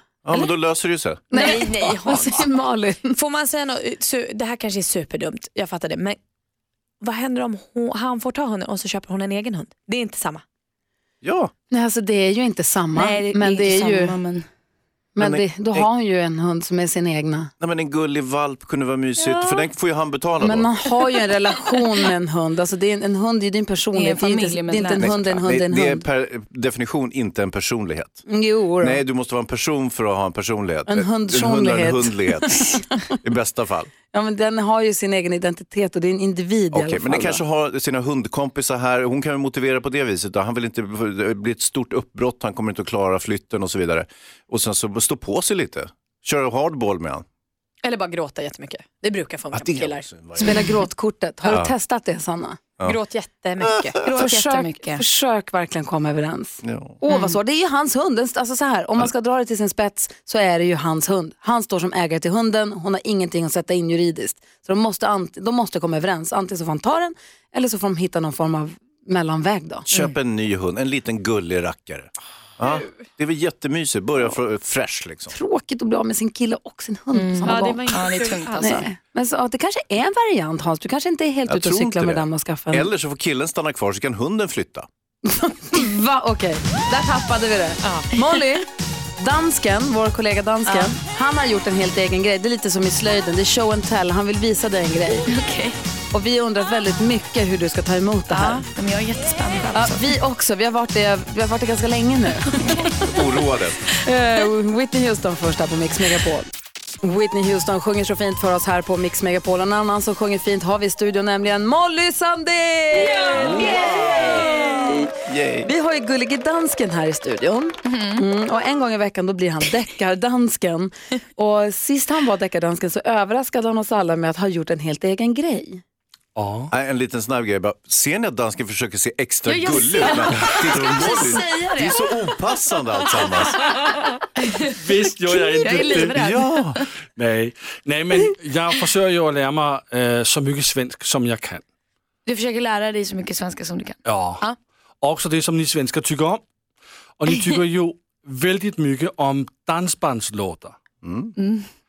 Ja, men då löser det ju sig. Nej, nej Vad Hans. säger Malin? Får man säga något, su- det här kanske är superdumt, jag fattar det, men vad händer om hon, han får ta hunden och så köper hon en egen hund? Det är inte samma. Ja. Nej, alltså det är ju inte samma. Nej, det är men inte det är ju, samma, men- det, då en- har hon ju en hund som är sin egna. Nej, men en gullig valp kunde vara mysigt, Ja. för den får ju han betala Men då. man har ju en relation med en hund. Alltså det är en, en hund är ju din personlighet. Det är, inte, det är inte en hund, det är en hund, det är en Nej, det är hund. per definition inte en personlighet. Jo, då. Nej, du måste vara en person för att ha en personlighet. En En hund hundsonlighet. en hundlighet. I bästa fall. Ja, men den har ju sin egen identitet och det är en individ i Okej, alla fall. men den då. kanske har sina hundkompisar här. Hon kan ju motivera på det viset. Då. Han vill inte blir ett stort uppbrott, han kommer inte att klara flytten och så vidare. Och sen så stå på sig lite. Köra hardball med han. Eller bara gråta jättemycket. Det brukar funka på killar. Spela gråtkortet. Har Ja. du testat det Sanna? Ja. Gråt jättemycket. Gråt försök, jättemycket. försök verkligen komma överens. Ja. Åh vad svårt, det är ju hans hund. Alltså så här, om man ska dra det till sin spets så är det ju hans hund. Han står som ägare till hunden, hon har ingenting att sätta in juridiskt. Så de måste, ant- de måste komma överens. Antingen så får han ta den eller så får de hitta någon form av mellanväg då. Köp en ny hund, en liten gullig rackare. Ja, det är väl jättemysigt, börja för fresh liksom. Tråkigt att bli av med sin kille och sin hund på samma Ja, det gång. inte Ja, det är tungt alltså. Nej. Men så, ja, det kanske är en variant Hans, du kanske inte är helt Jag ute och cyklar med det. den och skaffa en. Eller så får killen stanna kvar så kan hunden flytta. Va? Okej, där tappade vi det. Molly, dansken, vår kollega dansken, han har gjort en helt egen grej. Det är lite som i slöjden, det är show and tell. Han vill visa dig en grej. Okej. Och vi undrar väldigt mycket hur du ska ta emot det här. Ja, men jag är jättespänd själv Ja, vi också, vi har varit det, vi har varit det ganska länge nu. Oroade. Eh, Whitney Houston först här på Mix Megapol. Whitney Houston sjunger så fint för oss här på Mix Megapol. En annan som sjunger fint har vi i studion, nämligen Molly Sandén! Yay. Vi har ju gullige dansken här i studion. Mm, och en gång i veckan då blir han deckardansken. och sist han var deckardansken så överraskade han oss alla med att ha gjort en helt egen grej. Nej, En liten snabb grej bara. Ser ni att dansken försöker se extra Ja, gullig ut? det. Det. Det är så opassande alltsammans. Visst gör jag inte livrädd. Ja. Nej. Nej, men jag försöker ju att lära mig äh, så mycket svensk som jag kan. Du försöker lära dig så mycket svenska som du kan. Ja. Ja. Också det som ni svenskar tycker om. Och ni tycker ju väldigt mycket om dansbandslåtar. Mm.